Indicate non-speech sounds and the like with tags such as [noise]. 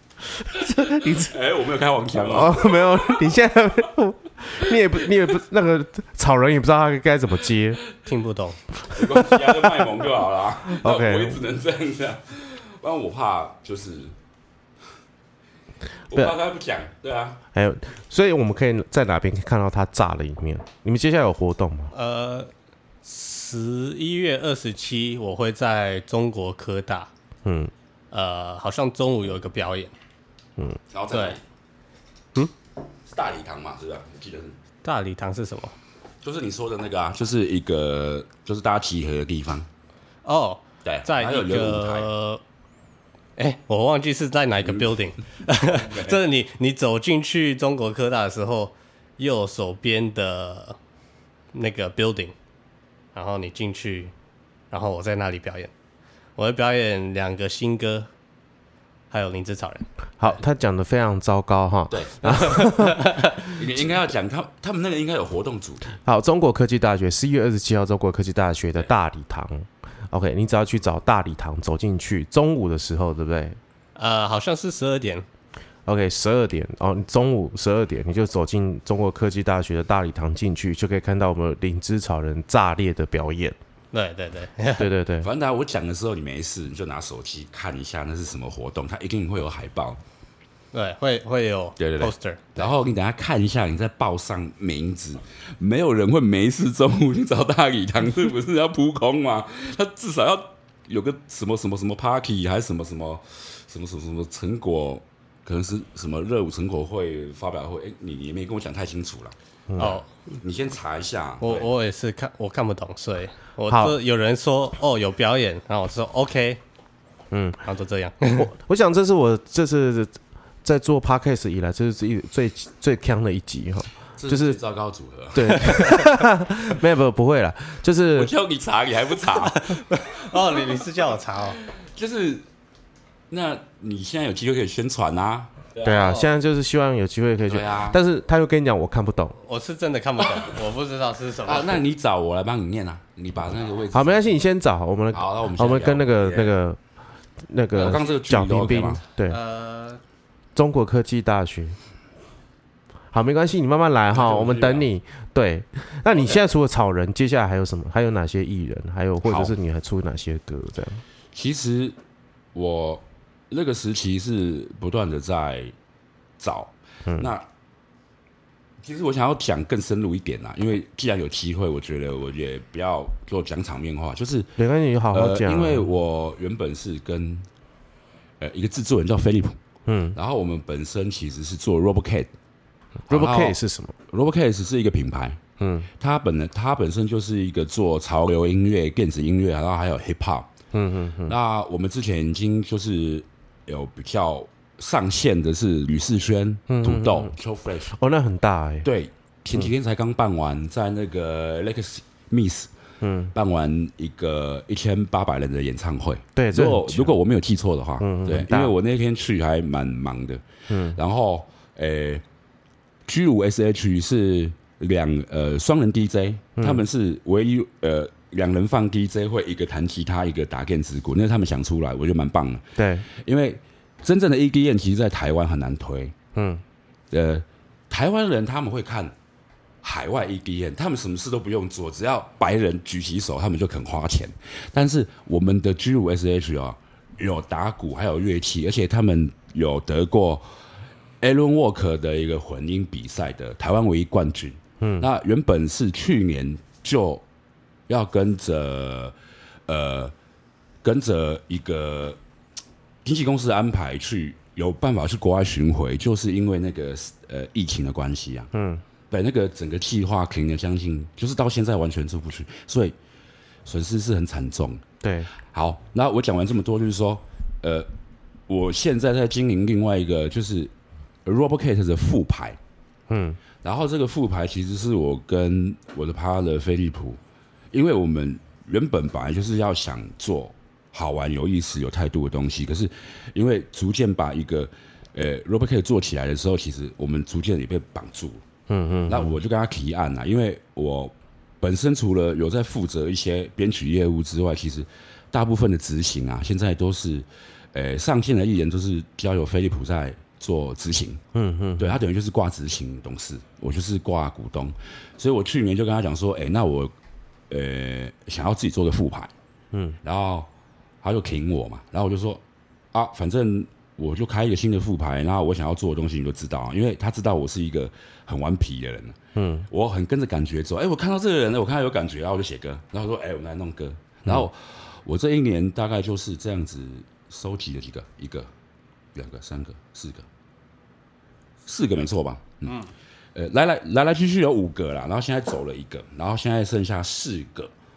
你知哎、我没有开黄腔哦，哦， [laughs] 没有，你现在你也不你也不那个草人也不知道他该怎么接，听不懂，没关系啊，就卖萌就好 [laughs] 啦。那 OK 我也只能这样子啊，不然我怕就是，我对怕他不讲，对啊，还有，哎所以我们可以在哪边看到他炸的一面？你们接下来有活动吗？呃，十一月二十七我会在中国科大，嗯，呃，好像中午有一个表演，然后再对来，，是大礼堂嘛，是不是？我记得是。大礼堂是什么？就是你说的那个啊，就是一个就是大家集合的地方，哦，对，在还有一人舞台，嗯个，哎、我忘记是在哪一个 [laughs] building，就是你你走进去中国科大的时候，右手边的那个 building，然后你进去，然后我在那里表演，我会表演两个新歌，还有灵芝草人。好，他讲的非常糟糕哈。对， [laughs] 你应该要讲他他们那个应该有活动主题，好，中国科技大学十一月二十七号，中国科技大学的大礼堂。OK，你只要去找大礼堂，走进去，中午的时候，对不对呃，好像是十二点， ？OK，十二点哦，你中午十二点你就走进中国科技大学的大礼堂进去，就可以看到我们灵芝草人炸裂的表 [laughs] 演。对对对，对对对，反正我讲的时候你没事，你就拿手机看一下那是什么活动，它一定会有海报，对，会会有对对对 poster，然后你等下看一下，你再报上名字，没有人会没事中午去找大礼堂，是不是要扑空嘛？他至少要有个什么什么什么 party，还是什么什么什么什么什么成果，可能是什么热舞成果会发表会。哎，你你也没跟我讲太清楚了，哦，你先查一下。我哦对我也是看我看不懂，所以我好这有人说哦有表演，然后我说 OK，嗯，然后就这样，我我想这是我这是在做 podcast 以来，这是一最最强的一集 [laughs] 哈。这就是最糟糕组合。对， [laughs] 没有没有不会啦，就我是叫你查，你还不查， [laughs] 哦，你你是叫我查哦，就是那你现在有机会可以宣传啊。对啊，现在就是希望有机会可以去对啊，但是他又跟你讲我看不懂。我是真的看不懂，我不知道是什啊么，，那你找我来帮你念啊，你把那个位置好，没关系，你先找我们的，好那我们先我们聊跟那个对那个那我刚个刚这个距啊蒋离都冰 OK 冰吗？，对，呃，中国科技大学。好，没关系，你慢慢来哈，那就我们等你。对，那你现在除了草人，接下来还有什么？还有哪些艺人？还有或者好是你还出哪些歌？这样其实我那个时期是不断的在找，嗯那其实我想要讲更深入一点啦，因为既然有机会，我觉得我也不要做讲场面话，就是没关系，你好好呃，讲啊。因为我原本是跟呃一个制作人叫菲利普，嗯然后我们本身其实是做 Robocade。 ，Robot 然后 K 是什么？ Robocase 是一个品牌，嗯，它本来它本身就是一个做潮流音乐、电子音乐，然后还有 hip hop，嗯嗯嗯。那我们之前已经就是有比较上线的是吕世轩、土豆、Chill 嗯 Fresh，哦，那很大哎。对，前几天才刚办完，在那个 Legacy Miss，嗯，办完一个一千八百人的演唱会，对，这如很果强如果我没有记错的话，嗯嗯对很，大因为我那天去还蛮忙的，嗯，然后诶，G 五 SH 是两呃双人 DJ，、他嗯们是唯一呃两人放 DJ 会一个弹吉他一个打电子鼓，那是他们想出来，我觉得蛮棒的，对，因为真正的 EDM 其实在台湾很难推，嗯，呃，台湾人他们会看海外 EDM，他们什么事都不用做，只要白人举起手，他们就肯花钱。但是我们的 G 五 SH 啊，有打鼓，还有乐器，而且他们有得过 Alan Walker 的一个混音比赛的台湾唯一冠军。嗯，那原本是去年就要跟着呃跟着一个经纪公司的安排去有办法去国外巡回，就是因为那个呃疫情的关系啊。嗯，对，那个整个计划停了将近，就是到现在完全出不去，所以损失是很惨重。对，好，那我讲完这么多，就是说，呃，我现在在经营另外一个就是 Robocate 的副牌，嗯，然后这个副牌其实是我跟我的 partner 飞利浦，因为我们原本本来就是要想做好玩、有意思、有态度的东西，可是因为逐渐把一个呃 Robocate 做起来的时候，其实我们逐渐也被绑住了。嗯嗯，那我就跟他提案啦，因为我本身除了有在负责一些编曲业务之外，其实大部分的执行啊，现在都是，呃，上线的艺人都是交由飞利浦在做执行。嗯嗯，对他等于就是挂执行董事，我就是挂股东，所以我去年就跟他讲说，哎、那我呃想要自己做个复牌，嗯，然后他就挺我嘛，然后我就说啊，反正。我就开一个新的副牌，然后我想要做的东西你就知道啊，因为他知道我是一个很顽皮的人，啊我很跟着感觉走，哎、我看到这个人了，我看到有感觉，然后我就写歌，然后说，哎、我们来弄歌，然后我这一年大概就是这样子收集了几个，一个、两个、三个、四个，四个没错吧？嗯，呃，来来来来去去有五个啦，然后现在走了一个，然后现在剩下四个，